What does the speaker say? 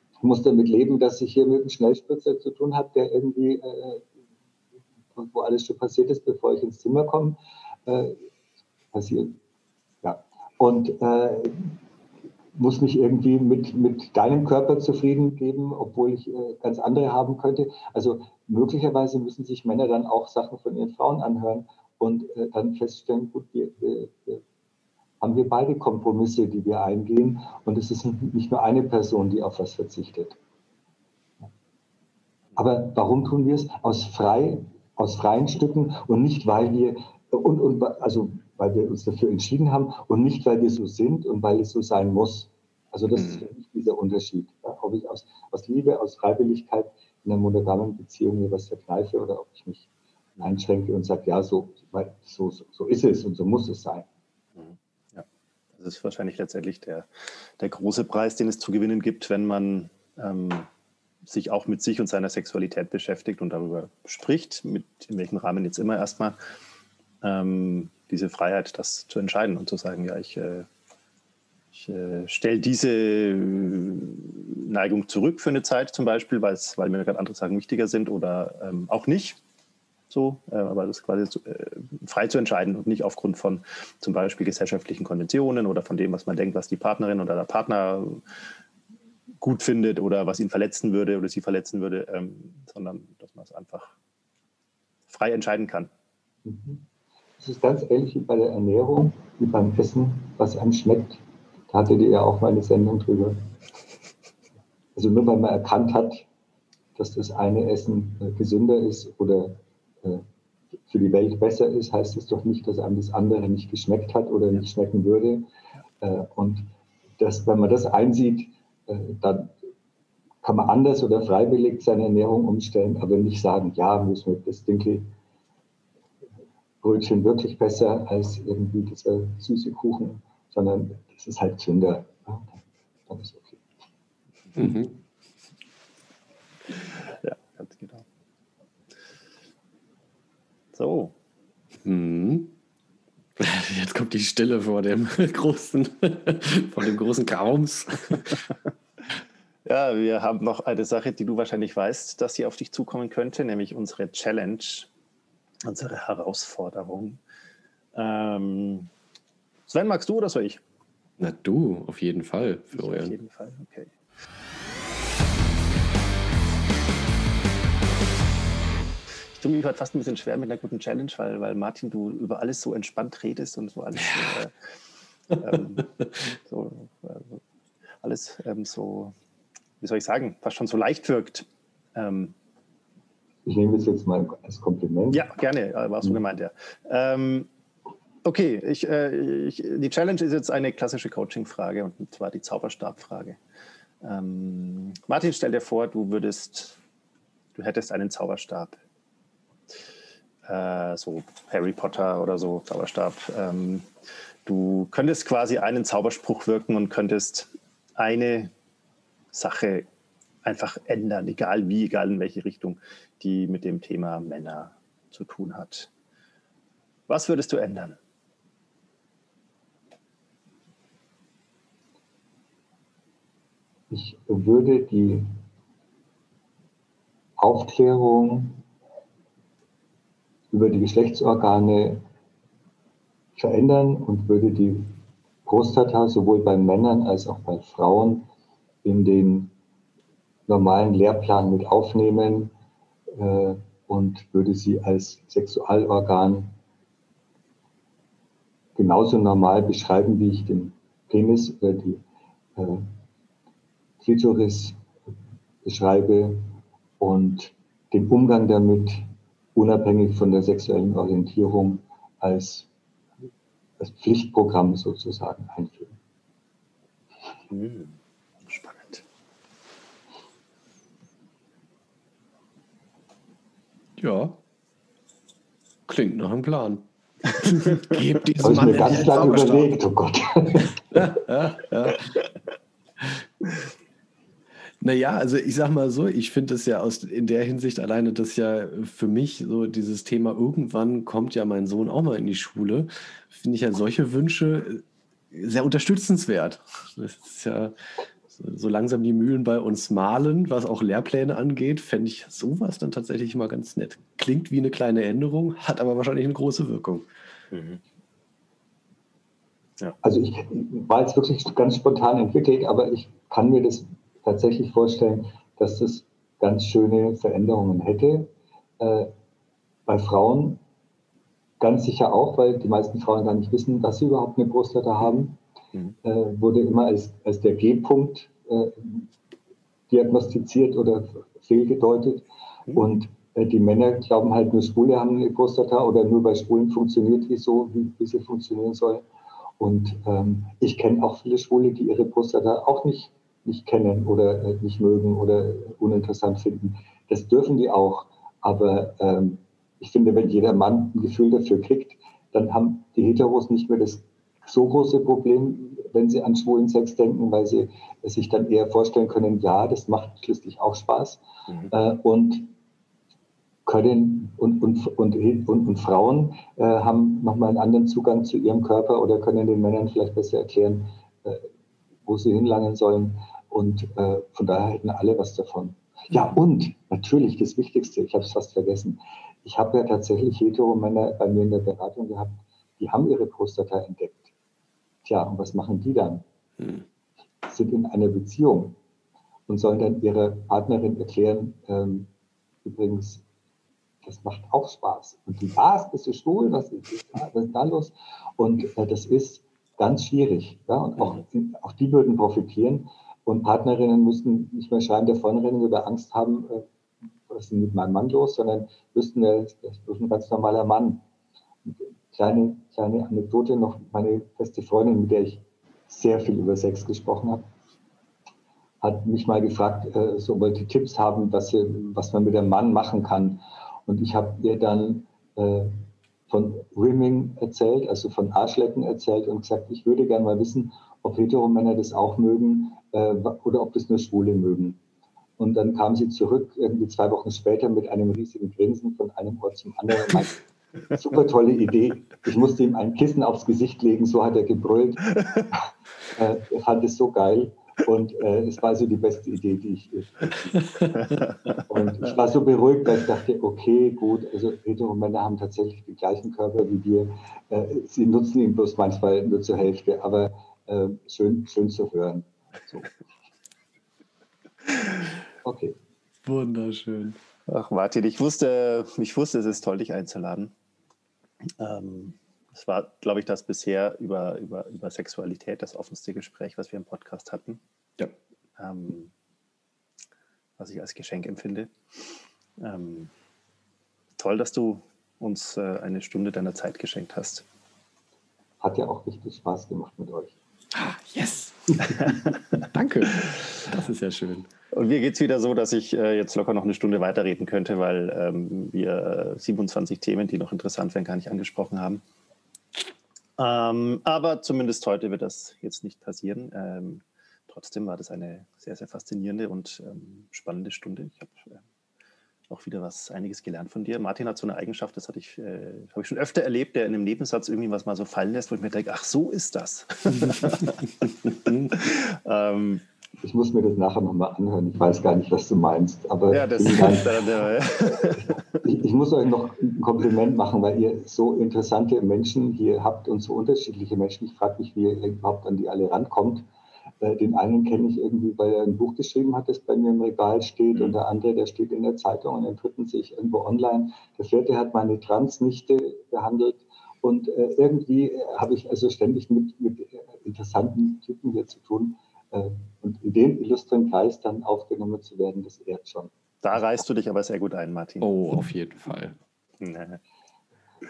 muss damit leben, dass ich hier mit einem Schnellspritzer zu tun habe, der irgendwie, äh, wo alles schon passiert ist, bevor ich ins Zimmer komme, äh, passiert. Ja. Und äh, muss mich irgendwie mit, mit deinem Körper zufrieden geben, obwohl ich äh, ganz andere haben könnte. Also möglicherweise müssen sich Männer dann auch Sachen von ihren Frauen anhören und äh, dann feststellen, gut, wir, wir, wir haben wir beide Kompromisse, die wir eingehen und es ist nicht nur eine Person, die auf was verzichtet. Aber warum tun wir es? Aus, frei, aus freien Stücken und nicht, weil wir, und, und, also weil wir uns dafür entschieden haben und nicht, weil wir so sind und weil es so sein muss. Also das mhm. ist für mich dieser Unterschied. Ja, ob ich aus, aus Liebe, aus Freiwilligkeit in einer monogamen Beziehung mir was verkneife oder ob ich mich einschränke und sage, ja, so, so, so ist es und so muss es sein. Mhm. Ja, das ist wahrscheinlich letztendlich der, der große Preis, den es zu gewinnen gibt, wenn man ähm, sich auch mit sich und seiner Sexualität beschäftigt und darüber spricht, mit in welchem Rahmen jetzt immer erstmal. Ähm, diese Freiheit, das zu entscheiden und zu sagen, ja, ich, äh, ich äh, stelle diese Neigung zurück für eine Zeit zum Beispiel, weil mir gerade andere Sachen wichtiger sind oder ähm, auch nicht. So, äh, aber das quasi zu, äh, frei zu entscheiden und nicht aufgrund von zum Beispiel gesellschaftlichen Konventionen oder von dem, was man denkt, was die Partnerin oder der Partner gut findet oder was ihn verletzen würde oder sie verletzen würde, ähm, sondern dass man es einfach frei entscheiden kann. Mhm. Es ist ganz ähnlich wie bei der Ernährung, wie beim Essen, was einem schmeckt. Da hattet ihr ja auch mal eine Sendung drüber. Also nur weil man erkannt hat, dass das eine Essen äh, gesünder ist oder äh, für die Welt besser ist, heißt es doch nicht, dass einem das andere nicht geschmeckt hat oder nicht schmecken würde. Äh, und das, wenn man das einsieht, dann kann man anders oder freiwillig seine Ernährung umstellen, aber nicht sagen, ja, müssen wir das Dinkelbrötchen wirklich besser als irgendwie dieser süße Kuchen, sondern das ist halt Zünder. Ja, dann ist okay. Mhm. Ja, ganz genau. So. Mhm. Jetzt kommt die Stille vor dem großen, vor dem großen Chaos. Ja, wir haben noch eine Sache, die du wahrscheinlich weißt, dass sie auf dich zukommen könnte, nämlich unsere Challenge, unsere Herausforderung. Ähm, Sven, magst du oder soll ich? Na du, auf jeden Fall, Florian. auf jeden Fall, okay. Ich tue mich heute fast ein bisschen schwer mit einer guten Challenge, weil, weil Martin, du über alles so entspannt redest und so alles, äh, ähm, so, äh, alles ähm, so, wie soll ich sagen, fast schon so leicht wirkt. Ähm, ich nehme das jetzt mal als Kompliment. Ja, gerne, war so mhm. gemeint, ja. Ähm, okay, ich, äh, ich, die Challenge ist jetzt eine klassische Coaching-Frage und zwar die Zauberstab-Frage. Ähm, Martin, stell dir vor, du würdest, du hättest einen Zauberstab äh, so Harry Potter oder so, Zauberstab. Ähm, du könntest quasi einen Zauberspruch wirken und könntest eine Sache einfach ändern, egal wie, egal in welche Richtung, die mit dem Thema Männer zu tun hat. Was würdest du ändern? Ich würde die Aufklärung über die Geschlechtsorgane verändern und würde die Prostata sowohl bei Männern als auch bei Frauen in den normalen Lehrplan mit aufnehmen äh, und würde sie als Sexualorgan genauso normal beschreiben, wie ich den Penis oder die äh, Klitoris beschreibe und den Umgang damit unabhängig von der sexuellen Orientierung als, als Pflichtprogramm sozusagen einführen. Hm, spannend. Ja, klingt nach einem Plan. Gebt diesem Mann mir ganz lange überlegt, oh Gott. ja, ja, ja. Naja, also ich sag mal so, ich finde es ja aus in der Hinsicht alleine, dass ja für mich so dieses Thema, irgendwann kommt ja mein Sohn auch mal in die Schule, finde ich ja solche Wünsche äh, sehr unterstützenswert. Das ist ja so langsam die Mühlen bei uns malen, was auch Lehrpläne angeht, fände ich sowas dann tatsächlich mal ganz nett. Klingt wie eine kleine Änderung, hat aber wahrscheinlich eine große Wirkung. Mhm. Ja. Also ich war jetzt wirklich ganz spontan entwickelt, aber ich kann mir das tatsächlich vorstellen, dass das ganz schöne Veränderungen hätte. Äh, bei Frauen ganz sicher auch, weil die meisten Frauen gar nicht wissen, dass sie überhaupt eine Prostata haben. Mhm. Äh, wurde immer als, als der G-Punkt äh, diagnostiziert oder fehlgedeutet. Mhm. Und äh, die Männer glauben halt, nur Schwule haben eine Prostata oder nur bei Schwulen funktioniert die so, wie, wie sie funktionieren soll. Und ähm, ich kenne auch viele Schwule, die ihre Prostata auch nicht nicht kennen oder äh, nicht mögen oder uninteressant finden. Das dürfen die auch. Aber ähm, ich finde, wenn jeder Mann ein Gefühl dafür kriegt, dann haben die Heteros nicht mehr das so große Problem, wenn sie an schwulen Sex denken, weil sie sich dann eher vorstellen können, ja, das macht schließlich auch Spaß. Mhm. Äh, und können und, und, und, und, und Frauen äh, haben nochmal einen anderen Zugang zu ihrem Körper oder können den Männern vielleicht besser erklären, äh, wo sie hinlangen sollen. Und äh, von daher hätten alle was davon. Ja, und natürlich das Wichtigste, ich habe es fast vergessen. Ich habe ja tatsächlich Hetero-Männer bei mir in der Beratung gehabt, die haben ihre Prostata entdeckt. Tja, und was machen die dann? Hm. Sind in einer Beziehung. und sollen dann ihrer Partnerin erklären, ähm, übrigens, das macht auch Spaß. Und die, was, bist du schwul? Was ist, was ist da los? Und äh, das ist ganz schwierig. Ja? Und auch, auch die würden profitieren. Und Partnerinnen müssten nicht mehr schreiben, der vornrennen oder Angst haben, äh, was ist denn mit meinem Mann los, sondern wüssten, das ist ein ganz normaler Mann. Kleine, kleine Anekdote noch, meine beste Freundin, mit der ich sehr viel über Sex gesprochen habe, hat mich mal gefragt, äh, so wollte Tipps haben, was, hier, was man mit einem Mann machen kann. Und ich habe ihr dann äh, von Rimming erzählt, also von Arschlecken erzählt und gesagt, ich würde gerne mal wissen, ob Heteromänner das auch mögen äh, oder ob das nur Schwule mögen. Und dann kam sie zurück, irgendwie zwei Wochen später, mit einem riesigen Grinsen von einem Ort zum anderen. Meinte, super tolle Idee. Ich musste ihm ein Kissen aufs Gesicht legen, so hat er gebrüllt. äh, er fand es so geil. Und äh, es war so die beste Idee, die ich. und ich war so beruhigt, weil ich dachte, okay, gut, also Hetero-Männer haben tatsächlich den gleichen Körper wie wir. Äh, sie nutzen ihn bloß manchmal nur zur Hälfte, aber äh, schön, schön zu hören. So. Okay. Wunderschön. Ach, Martin, ich wusste, ich wusste, es ist toll, dich einzuladen. Ähm, es war, glaube ich, das bisher über, über, über Sexualität das offenste Gespräch, was wir im Podcast hatten. Ja. Ähm, was ich als Geschenk empfinde. Ähm, toll, dass du uns äh, eine Stunde deiner Zeit geschenkt hast. Hat ja auch richtig Spaß gemacht mit euch. Ah, yes! Danke. Das ist ja schön. Und mir geht es wieder so, dass ich äh, jetzt locker noch eine Stunde weiterreden könnte, weil ähm, wir 27 Themen, die noch interessant wären, gar nicht angesprochen haben. Ähm, aber zumindest heute wird das jetzt nicht passieren. Ähm, trotzdem war das eine sehr, sehr faszinierende und ähm, spannende Stunde. Ich habe äh, auch wieder was, einiges gelernt von dir. Martin hat so eine Eigenschaft, das hatte ich, äh, habe ich schon öfter erlebt, der in einem Nebensatz irgendwie was mal so fallen lässt, wo ich mir denke, ach, so ist das. ähm, ich muss mir das nachher nochmal anhören. Ich weiß gar nicht, was du meinst. Aber ja, das ist ich, ich, muss euch noch ein Kompliment machen, weil ihr so interessante Menschen hier habt und so unterschiedliche Menschen. Ich frage mich, wie ihr überhaupt an die alle rankommt. Äh, den einen kenne ich irgendwie, weil er ein Buch geschrieben hat, das bei mir im Regal steht, mhm. und der andere, der steht in der Zeitung, und den dritten sehe ich irgendwo online. Der vierte hat meine Transnichte behandelt. Und äh, irgendwie habe ich also ständig mit, mit interessanten Typen hier zu tun. Äh, und in dem illustren Kreis dann aufgenommen zu werden, das ehrt schon. Da reißt du dich aber sehr gut ein, Martin. Oh, auf jeden Fall.